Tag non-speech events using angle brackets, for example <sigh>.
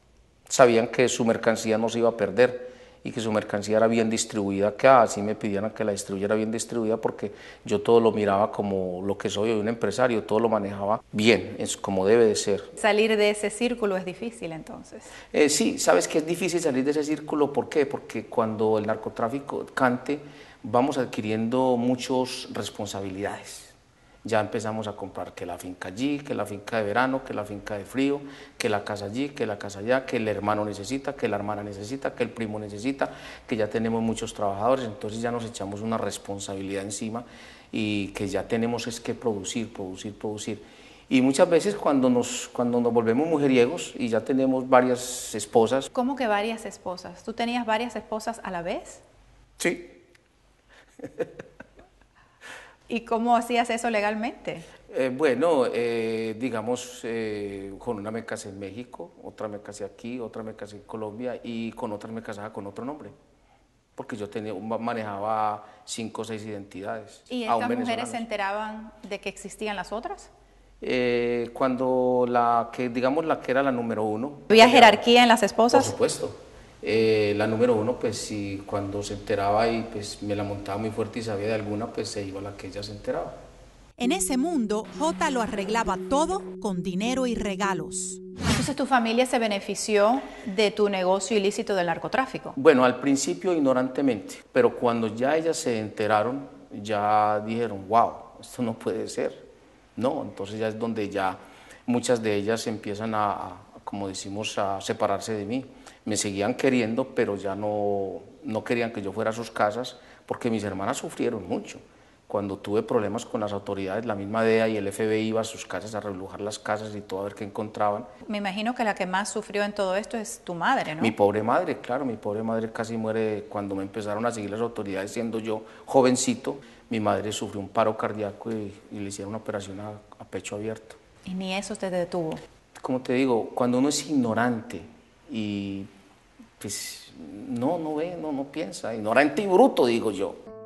sabían que su mercancía no se iba a perder y que su mercancía era bien distribuida acá, así me pidieran que la distribuyera bien distribuida porque yo todo lo miraba como lo que soy un empresario, todo lo manejaba bien, es como debe de ser. Salir de ese círculo es difícil entonces. Eh, sí, sabes que es difícil salir de ese círculo, ¿por qué? Porque cuando el narcotráfico cante vamos adquiriendo muchas responsabilidades ya empezamos a comprar que la finca allí, que la finca de verano, que la finca de frío, que la casa allí, que la casa allá, que el hermano necesita, que la hermana necesita, que el primo necesita, que ya tenemos muchos trabajadores, entonces ya nos echamos una responsabilidad encima y que ya tenemos es que producir, producir, producir. Y muchas veces cuando nos, cuando nos volvemos mujeriegos y ya tenemos varias esposas. ¿Cómo que varias esposas? ¿Tú tenías varias esposas a la vez? Sí. <laughs> ¿Y cómo hacías eso legalmente? Eh, bueno, eh, digamos, eh, con una me casé en México, otra me casé aquí, otra me casé en Colombia y con otra me casaba con otro nombre, porque yo tenía, manejaba cinco o seis identidades. ¿Y estas mujeres se enteraban de que existían las otras? cuando la que, digamos, la que era la número uno. ¿Había jerarquía en las esposas? Por supuesto. Eh, la número uno, pues si cuando se enteraba y pues me la montaba muy fuerte y sabía de alguna, pues se iba a la que ella se enteraba. En ese mundo, J lo arreglaba todo con dinero y regalos. Entonces tu familia se benefició de tu negocio ilícito del narcotráfico. Bueno, al principio ignorantemente, pero cuando ya ellas se enteraron, ya dijeron, wow, esto no puede ser. No, entonces ya es donde ya muchas de ellas empiezan a, como decimos, a separarse de mí. Me seguían queriendo, pero ya no, no querían que yo fuera a sus casas, porque mis hermanas sufrieron mucho. Cuando tuve problemas con las autoridades, la misma DEA y el FBI iba a sus casas a reblujar las casas y todo a ver qué encontraban. Me imagino que la que más sufrió en todo esto es tu madre, ¿no? Mi pobre madre, claro, mi pobre madre casi muere cuando me empezaron a seguir las autoridades siendo yo jovencito. Mi madre sufrió un paro cardíaco y, le hicieron una operación a, a pecho abierto. ¿Y ni eso te detuvo? Como te digo, cuando uno es ignorante y pues no, no ve, no, no piensa, ignorante y bruto, digo yo.